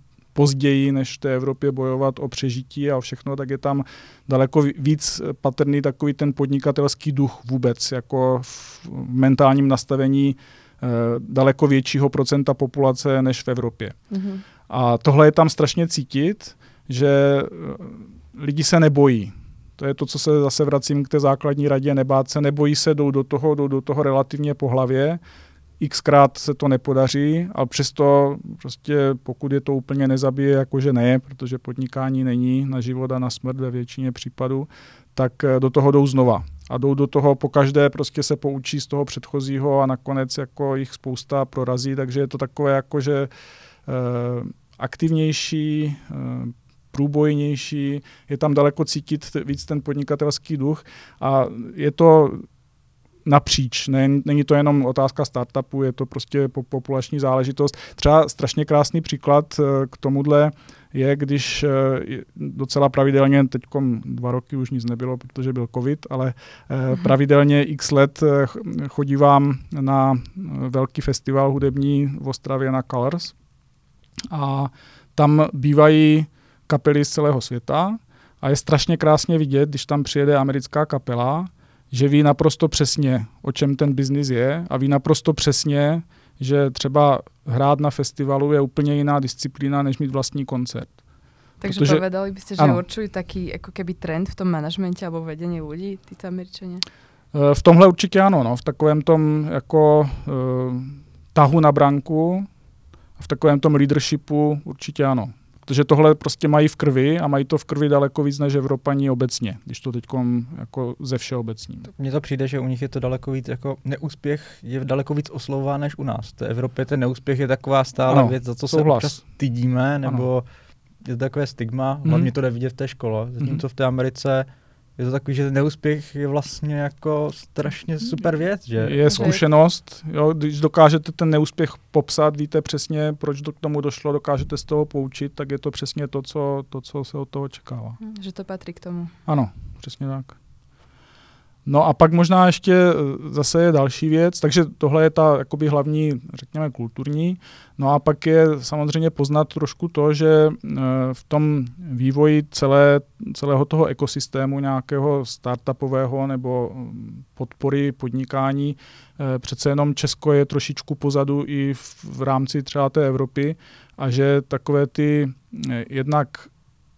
později, než v té Evropě bojovat o přežití a o všechno, tak je tam daleko víc patrný takový ten podnikatelský duch vůbec, jako v mentálním nastavení eh, daleko většího procenta populace než v Evropě. Mm-hmm. A tohle je tam strašně cítit, že eh, lidi se nebojí. To je to, co se zase vracím k té základní radě, nebát se, nebojí se, jdou do toho, jdou do toho relativně po hlavě, xkrát se to nepodaří, ale přesto prostě pokud je to úplně nezabije, jakože ne, protože podnikání není na život a na smrt ve většině případů, tak eh, do toho jdou znova. A jdou do toho po každé, prostě se poučí z toho předchozího a nakonec jako jich spousta prorazí, takže je to takové jakože eh, aktivnější, eh, průbojnější, je tam daleko cítit víc ten podnikatelský duch a je to napříč. Není to jenom otázka startupu, je to prostě populační záležitost. Třeba strašně krásný příklad eh, k tomuhle je, když eh, docela pravidelně, teď dva roky už nic nebylo, protože byl covid, ale mm-hmm. pravidelně x let chodívám na velký festival hudební v Ostravě na Colors a tam bývají kapely z celého světa a je strašně krásně vidět, když tam přijede americká kapela, že ví naprosto přesně, o čem ten biznis je a ví naprosto přesně, že třeba hrát na festivalu je úplně jiná disciplína, než mít vlastní koncert. Takže Protože, povedali byste, že ano. určují taký jako keby trend v tom manažmentě nebo vedení lidí, tyto američané? Eh, v tomhle určitě ano, no, v takovém tom jako uh, tahu na branku, v takovém tom leadershipu určitě ano. Protože tohle prostě mají v krvi a mají to v krvi daleko víc než Evropaní obecně, když to teď jako ze všeobecním. Mně to přijde, že u nich je to daleko víc, jako neúspěch je daleko víc oslovován než u nás. V Evropě ten neúspěch je taková stále ano, věc, za co souhlas. se občas stydíme, nebo ano. je to takové stigma, hlavně mm. to jde vidět v té škole. Zatímco mm. v té Americe je to takový, že neúspěch je vlastně jako strašně super věc, že? Je zkušenost, jo, když dokážete ten neúspěch popsat, víte přesně, proč do, k tomu došlo, dokážete z toho poučit, tak je to přesně to, co, to, co se od toho očekává. Že to patří k tomu. Ano, přesně tak. No a pak možná ještě e, zase je další věc, takže tohle je ta jakoby hlavní, řekněme, kulturní. No a pak je samozřejmě poznat trošku to, že e, v tom vývoji celé, celého toho ekosystému nějakého startupového nebo mm, podpory podnikání e, přece jenom Česko je trošičku pozadu i v, v rámci třeba té Evropy a že takové ty jednak